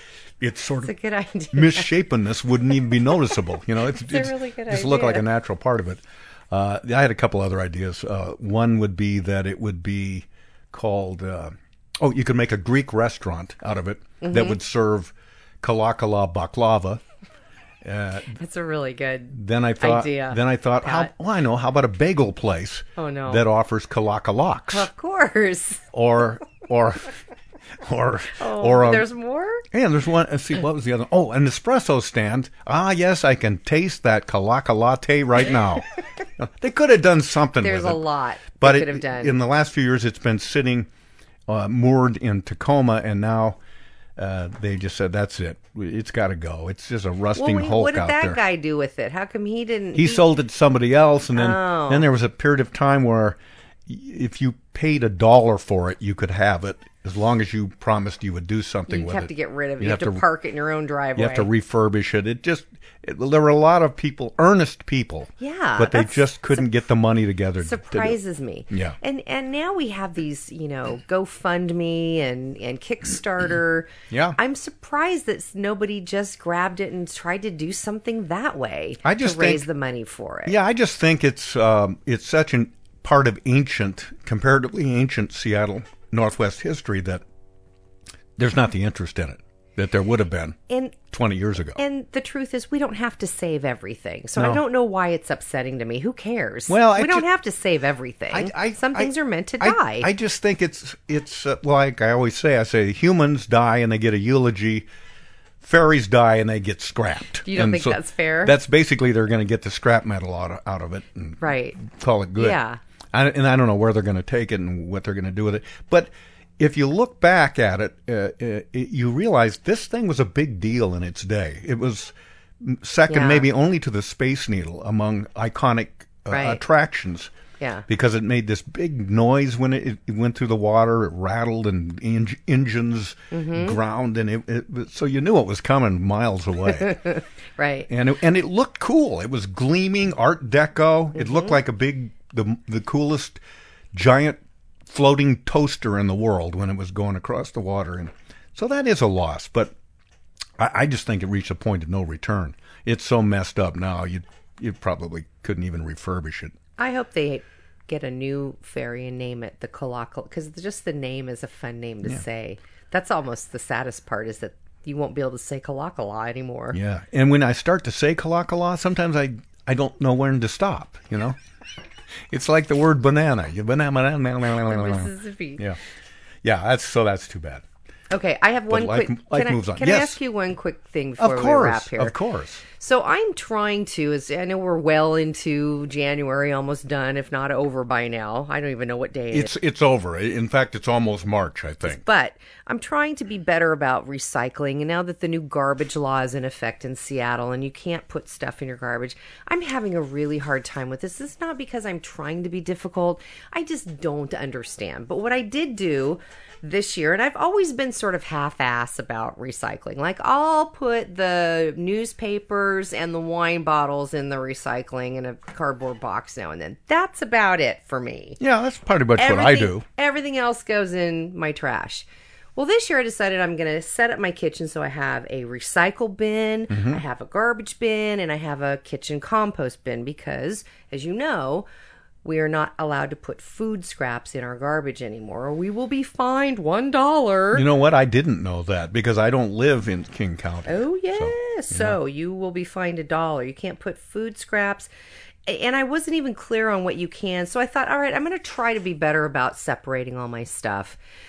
it's sort It's a of good idea. misshapenness wouldn't even be noticeable. You know, it's, It's a really good just look like a idea. natural part of it. Uh, I had a couple other ideas. Uh, one would be that it would be called. Uh, oh, you could make a Greek restaurant out of it that Mhm. would serve kalakala baklava. Uh, That's a really good then I thought. idea. Then I thought. How, Pat. well, I know. How about a bagel place? Oh, no. That offers kalakalaks Of course. or or or Oh, or um, a, there's more? Yeah, there's one. Let's see, what was the other? Oh, an espresso stand. Ah, yes, I can taste that calaca latte right now. Uh, they could have done something. There's with a it. lot but they it- could have done. in the last few years, it's been sitting uh, moored in Tacoma, and now. Uh, they just said that's it. It's got to go. It's just a rusting well, we- hulk what did out that there. guy do with it? How come he didn't? He sold it to somebody else, and then Oh. then there was a period of time where y- if you paid a dollar for it, you could have it as long as you promised you would do something You with have it. to get rid of it. You'd You have to park it in your own driveway. You have to refurbish it. It just it, there were a lot of people, earnest people, Yeah, but they that's just couldn't get the money together. to do it. surprises me. Yeah. And and now we have these, you know, GoFundMe and and Kickstarter. Yeah. I'm surprised that s- nobody just grabbed it and tried to do something that way. I just to raise think- the money for it. Yeah, I just think it's um, it's such an part of ancient, comparatively ancient Seattle Northwest history that there's not the interest in it that there would have been And 20 years ago. and the truth is, we don't have to save everything. So No. I don't know why it's upsetting to me. Who cares? Well, I we don't ju- have to save everything. Some things are meant to I- die. I, just think it's it's uh, like I always say. I say humans die and they get a eulogy. Fairies die and they get scrapped. You don't And think that's fair? That's basically they're going to get the scrap metal out of, out of it and right. call it good. Yeah. I, and I don't know where they're going to take it and what they're going to do with it. But if you look back at it, uh, uh, it, you realize this thing was a big deal in its day. It was m- second, Yeah. maybe only to the Space Needle among iconic uh, Right. attractions. Yeah. Because it made this big noise when it, it went through the water. It rattled and en- engines Mhm. ground, and it, it so you knew it was coming miles away. right. and it, and it looked cool. It was gleaming Art Deco. It looked like a big the the coolest giant floating toaster in the world when it was going across the water. And so that is a loss, but I, I just think it reached a point of no return. It's so messed up now. You you probably couldn't even refurbish it. I hope they get a new ferry and name it the Kalakal because just the name is a fun name to Yeah. say. That's almost the saddest part is that you won't be able to say Kalakala anymore. Yeah, and when I start to say kalakala, sometimes I I don't know when to stop. You know, it's like the word banana. You banana, banana, banana, banana. Mississippi. Yeah, yeah. That's so that's too bad. Okay, I have But one life- quick. life can I- moves on. can I Yes. ask you one quick thing before of we course, wrap here? of course. So I'm trying to. Is I know we're well into January, almost done, if not over by now. I don't even know what day it It's is. it's over. In fact, it's almost March. I think. But I'm trying to be better about recycling. And now that the new garbage law is in effect in Seattle and you can't put stuff in your garbage, I'm having a really hard time with this. It's not because I'm trying to be difficult, I just don't understand. But what I did do this year, and I've always been sort of half ass about recycling, like I'll put the newspapers and the wine bottles in the recycling in a cardboard box now and then. That's about it for me. Yeah, that's pretty much what I Everything- do. Everything else goes in my trash. Well, this year I decided I'm going to set up my kitchen so I have a recycle bin, Mm-hmm. Mhm. I have a garbage bin, and I have a kitchen compost bin because, as you know, we are not allowed to put food scraps in our garbage anymore. or We will be fined one dollar. You know what? I didn't know that because I don't live in King County. Oh yeah. So, you will be fined a dollar. You can't put food scraps. A- And I wasn't even clear on what you can. So I thought, all right, I'm going to try to be better about separating all my stuff.